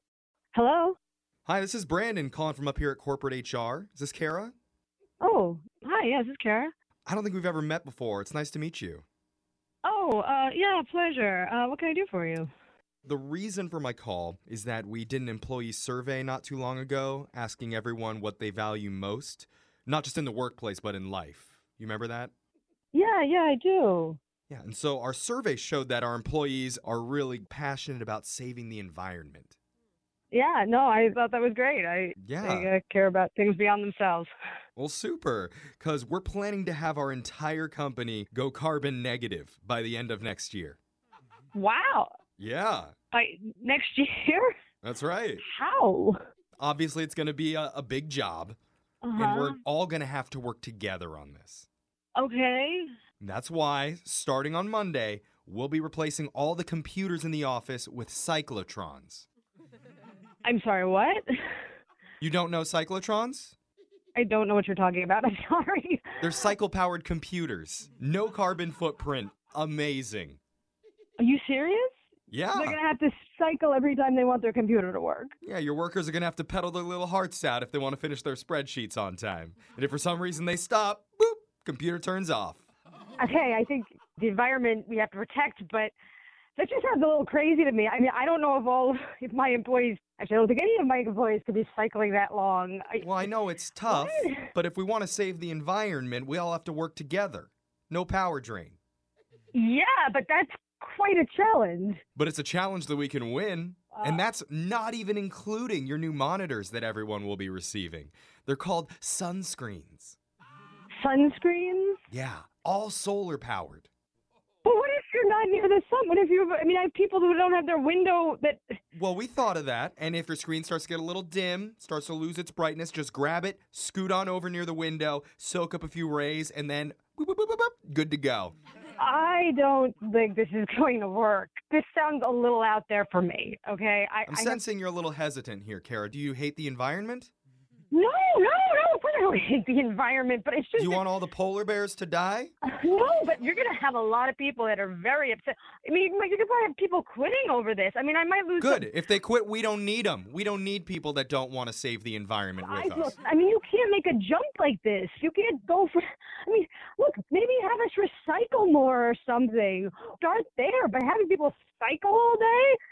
Hello. Hi, this is Brandon calling from up here at corporate HR. Is this Kara? Oh, hi. Yeah, this is Kara. I don't think we've ever met before. It's nice to meet you. Oh, uh, yeah, pleasure. Uh, what can I do for you? The reason for my call is that we did an employee survey not too long ago asking everyone what they value most, not just in the workplace, but in life. You remember that? Yeah, yeah, I do. Yeah, and so our survey showed that our employees are really passionate about saving the environment. Yeah, no, I thought that was great. I Yeah. they, uh, care about things beyond themselves. Well, super, because we're planning to have our entire company go carbon negative by the end of next year. Wow. Yeah, Like next year? that's right. How? Obviously, it's going to be a, a big job, and Uh-huh. we're all going to have to work together on this. Okay. And That's why, starting on Monday, we'll be replacing all the computers in the office with cyclotrons. I'm sorry, what? You don't know cyclotrons? I don't know what you're talking about. I'm sorry. They're cycle powered computers, no carbon footprint. Amazing. Are you serious? They're Yeah. going to have to cycle every time they want their computer to work. Yeah, your workers are going to have to pedal their little hearts out if they want to finish their spreadsheets on time. And if for some reason they stop, boop, computer turns off. Okay, I think the environment we have to protect, but that just sounds a little crazy to me. I mean, I don't know if all if my employees actually I don't think any of my employees could be cycling that long. I, Well, I know it's tough, but if we want to save the environment, we all have to work together. No power drain. yeah, but that's quite a challenge. But it's a challenge that we can win. And that's not even including your new monitors that everyone will be receiving. They're called sunscreens. Sunscreens. Yeah, all solar powered. But what if you're not near the sun? What if you? I mean, I have people who don't have their window. That Well, we thought of that. And if your screen starts to get a little dim, starts to lose its brightness, just grab it, scoot on over near the window, soak up a few rays, and then boop, boop, boop, boop, boop, good to go. I don't think this is going to work. This sounds a little out there for me. Okay, I, I'm I have- sensing you're a little hesitant here, Kara. Do you hate the environment? no, no, no. I don't hate the environment, but it's just Do you want all the polar bears to die? No, but you're going to have a lot of people that are very upset. I mean, you might- you could probably have people quitting over this. I mean, I might lose. Good. If they quit, we don't need them. We don't need people that don't want to save the environment I, with us. look, I mean, you can't make a jump like this. You can't go for. I mean, look, maybe have us recycle more or something. Start there, but having people cycle all day.